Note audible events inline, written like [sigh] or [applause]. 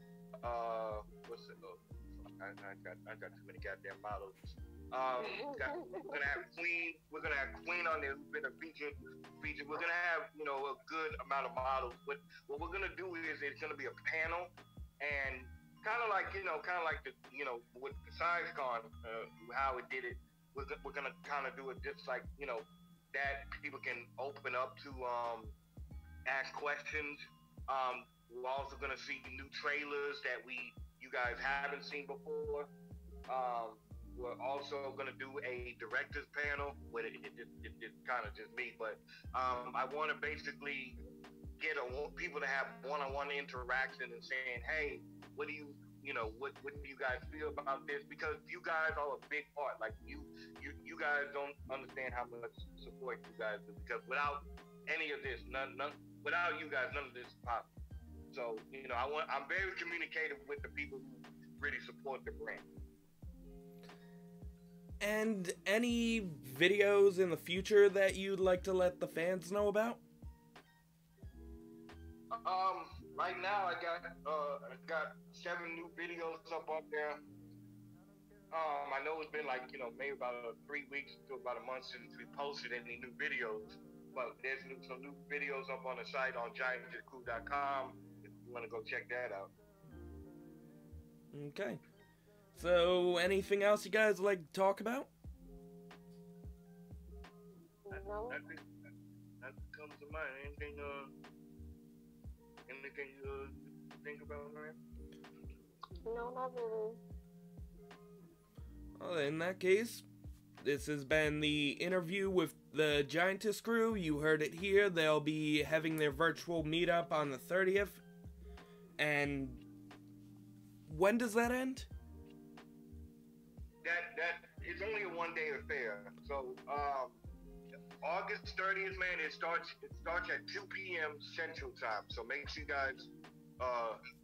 Uh, what's it? Oh, I, I got I got too many goddamn models. Um, [laughs] got, we're gonna have Queen. We're gonna have Queen on there. Who's been a featured feature. We're gonna have you know a good amount of models. But what we're gonna do is it's gonna be a panel, and like you know, kind of like the you know with the SizeCon, uh, how it did it. We're, we're gonna kind of do it just like you know that people can open up to um, ask questions. Um, we're also gonna see new trailers that we you guys haven't seen before. Um, we're also going to do a director's panel with it, it, it, it, it's kind of just me, but um, I want to basically get a, people to have one-on-one interaction and saying, hey, what do you, you know, what, what do you guys feel about this? Because you guys are a big part. Like you, you, you guys don't understand how much support you guys do. Because without any of this, none, none, without you guys, none of this is possible. So, you know, I want, I'm very communicative with the people who really support the brand. And any videos in the future that you'd like to let the fans know about? Um, right now I got uh I got seven new videos up on there. Um, I know it's been like you know maybe about uh, three weeks to about a month since we posted any new videos, but there's new, some new videos up on the site on giantesscrew.com if you want to go check that out. Okay. So, anything else you guys like to talk about? No. That, that, that comes to mind. Anything uh anything you uh, think about, man? No, not really. Well, in that case, this has been the interview with the Giantess crew. You heard it here. They'll be having their virtual meetup on the 30th. And when does that end? that that it's only a one day affair. So um, August 30th, man, it starts it starts at 2 p.m. Central Time. So make sure you guys uh,